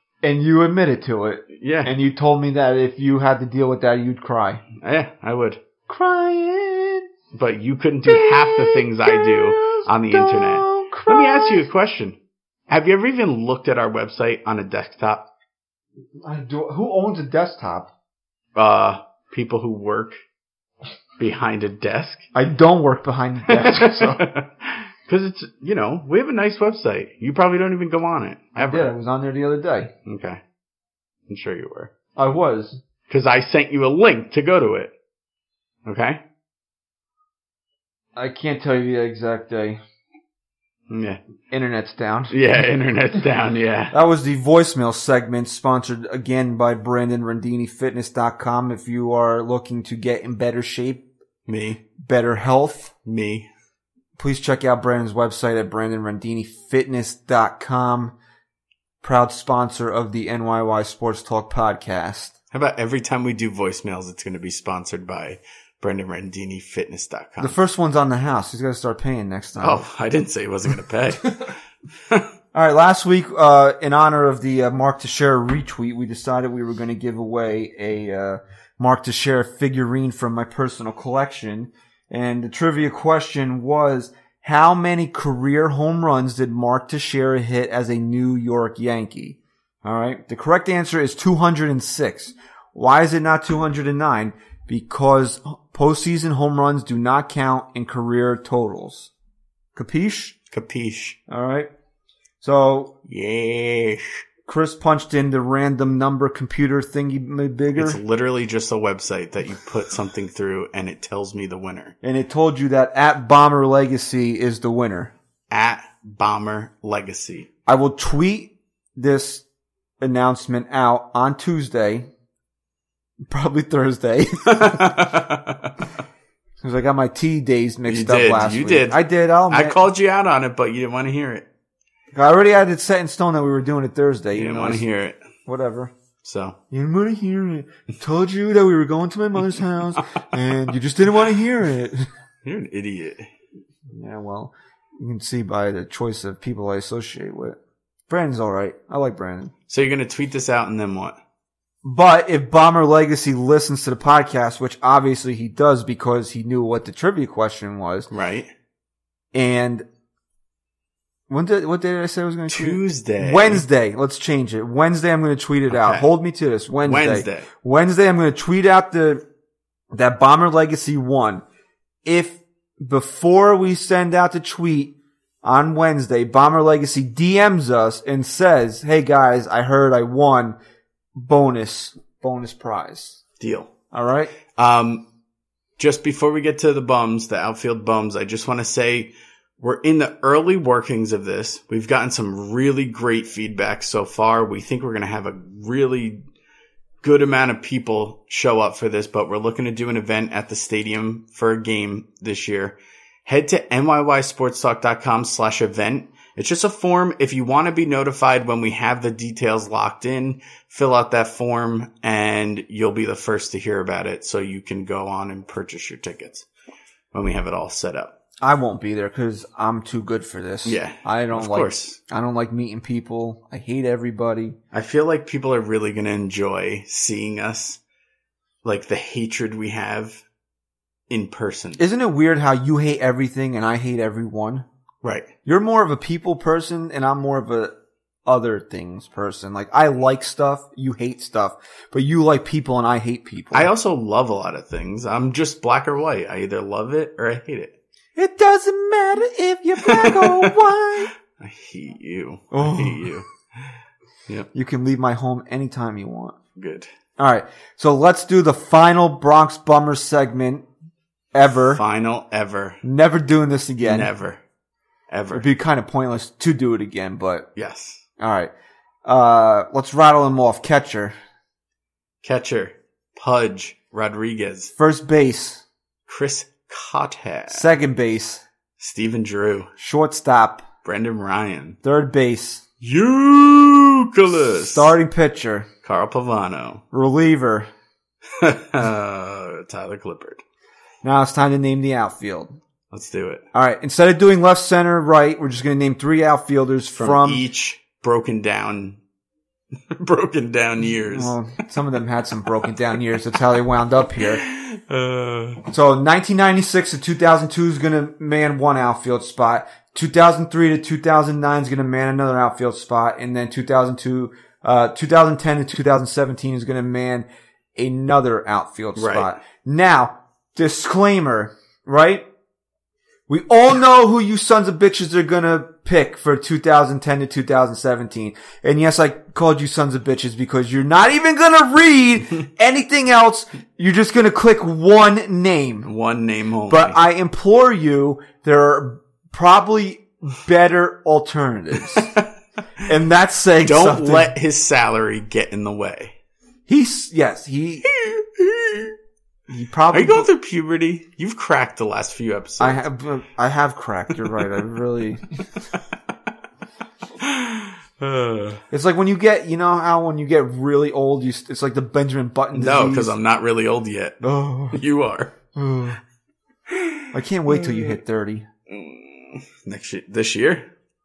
And you admitted to it. Yeah, And you told me that if you had to deal with that, you'd cry. yeah, I would. Crying. But you couldn't do half the things I do on the internet. Let me ask you a question. Have you ever even looked at our website on a desktop? I do, who owns a desktop? Uh, people who work behind a desk? I don't work behind the desk. so. Because it's, you know, we have a nice website. You probably don't even go on it I did. I ever. was on there the other day. Okay. I'm sure you were. I was. Because I sent you a link to go to it. Okay? I can't tell you the exact day. Yeah. Internet's down. Yeah, internet's down. Yeah. That was the voicemail segment sponsored again by BrandonRandiniFitness.com. If you are looking to get in better shape, Me. better health, Me. please check out Brandon's website at BrandonRandiniFitness.com. Proud sponsor of the NYY Sports Talk podcast. How about every time we do voicemails, it's going to be sponsored by Brendan Rendini The first one's on the house. He's got to start paying next time. Oh, I didn't say he wasn't going to pay. All right. Last week, uh, in honor of the uh, Mark Teixeira retweet, we decided we were going to give away a uh, Mark Teixeira figurine from my personal collection. And the trivia question was, how many career home runs did Mark Teixeira hit as a New York Yankee? All right. The correct answer is 206. Why is it not 209? Because postseason home runs do not count in career totals. Capiche? Capiche. All right. So Yeesh. Chris punched in the random number computer thingy made bigger, It's literally just a website that you put something through and it tells me the winner. and it told you that at Bomber Legacy is the winner. At Bomber Legacy. I will tweet this announcement out on Tuesday, probably Thursday, I because I got my T days mixed You up did, last you week. did. I did. I'll admit- called you out on it, but you didn't want to hear it. I already had it set in stone that we were doing it Thursday. You even didn't though want to it's- hear it. Whatever. So You didn't want to hear it. Told you that we were going to my mother's house, and you just didn't want to hear it. you're an idiot. Yeah, well, you can see by the choice of people I associate with. Brandon's all right. I like Brandon. So you're going to tweet this out and then what? But if Bomber Legacy listens to the podcast, which obviously he does because he knew what the trivia question was, Right? and when did what day did I say I was going to tweet? it? Tuesday. Wednesday. Let's change it. Wednesday, I'm going to tweet it out. Okay. Hold me to this. Wednesday. Wednesday. Wednesday, I'm going to tweet out the that Bomber Legacy won. If before we send out the tweet on Wednesday, Bomber Legacy DMs us and says, "Hey guys, I heard I won. Bonus, bonus prize. Deal. All right, Um, just before we get to the bums, the outfield bums, I just want to say we're in the early workings of this. We've gotten some really great feedback so far. We think we're going to have a really good amount of people show up for this, but we're looking to do an event at the stadium for a game this year. Head to nyysportstalk.com slash event. It's just a form. If you want to be notified when we have the details locked in, fill out that form and you'll be the first to hear about it so you can go on and purchase your tickets when we have it all set up. I won't be there because I'm too good for this. Yeah. I don't Of like. course. I don't like meeting people. I hate everybody. I feel like people are really going to enjoy seeing us, like the hatred we have in person. Isn't it weird how you hate everything and I hate everyone? right. You're more of a people person, and I'm more of a other things person. Like I like stuff, you hate stuff, but you like people and I hate people. I also love a lot of things. I'm just black or white. I either love it or I hate it. it doesn't matter if you're black or white. I hate you. Oh. I hate you. You can leave my home anytime you want. Good. All right. So let's do the final Bronx Bummer segment ever. Final ever. Never doing this again. Never. Ever. It'd be kind of pointless to do it again, but yes. all right. Uh, let's rattle them off. Catcher, Catcher. Pudge. Rodriguez. first base, Chris Cotta. second base, Steven Drew. shortstop, Brendan Ryan. third base, Euclid. starting pitcher, Carl Pavano. reliever. Tyler Clippard. Now it's time to name the outfield. Let's do it. All right. Instead of doing left, center, right, we're just going to name three outfielders From, from, each broken down, broken down years. Well, some of them had some broken down years. That's how they wound up here. Uh, So 1996 to 2002 is going to man one outfield spot. 2003 to 2009 is going to man another outfield spot. And then 2002, uh, 2010 to 2017 is going to man another outfield Right. spot. Now, disclaimer, right? We all know who you sons of bitches are going to pick for 2010 to 2017. And yes, I called you sons of bitches because you're not even going to read anything else. You're just going to click one name. one name only. But I implore you, there are probably better alternatives. and that's saying don't something. let his salary get in the way. He's, yes, he, he Are probably. you going through puberty? You've cracked the last few episodes. I have, I have cracked. You're right. I really. Uh, It's like when you get, you know how when you get really old, you it's like the Benjamin Button. no, disease. because I'm not really old yet. Oh, You are. oh. I can't wait till you hit thirty. Next year, this year,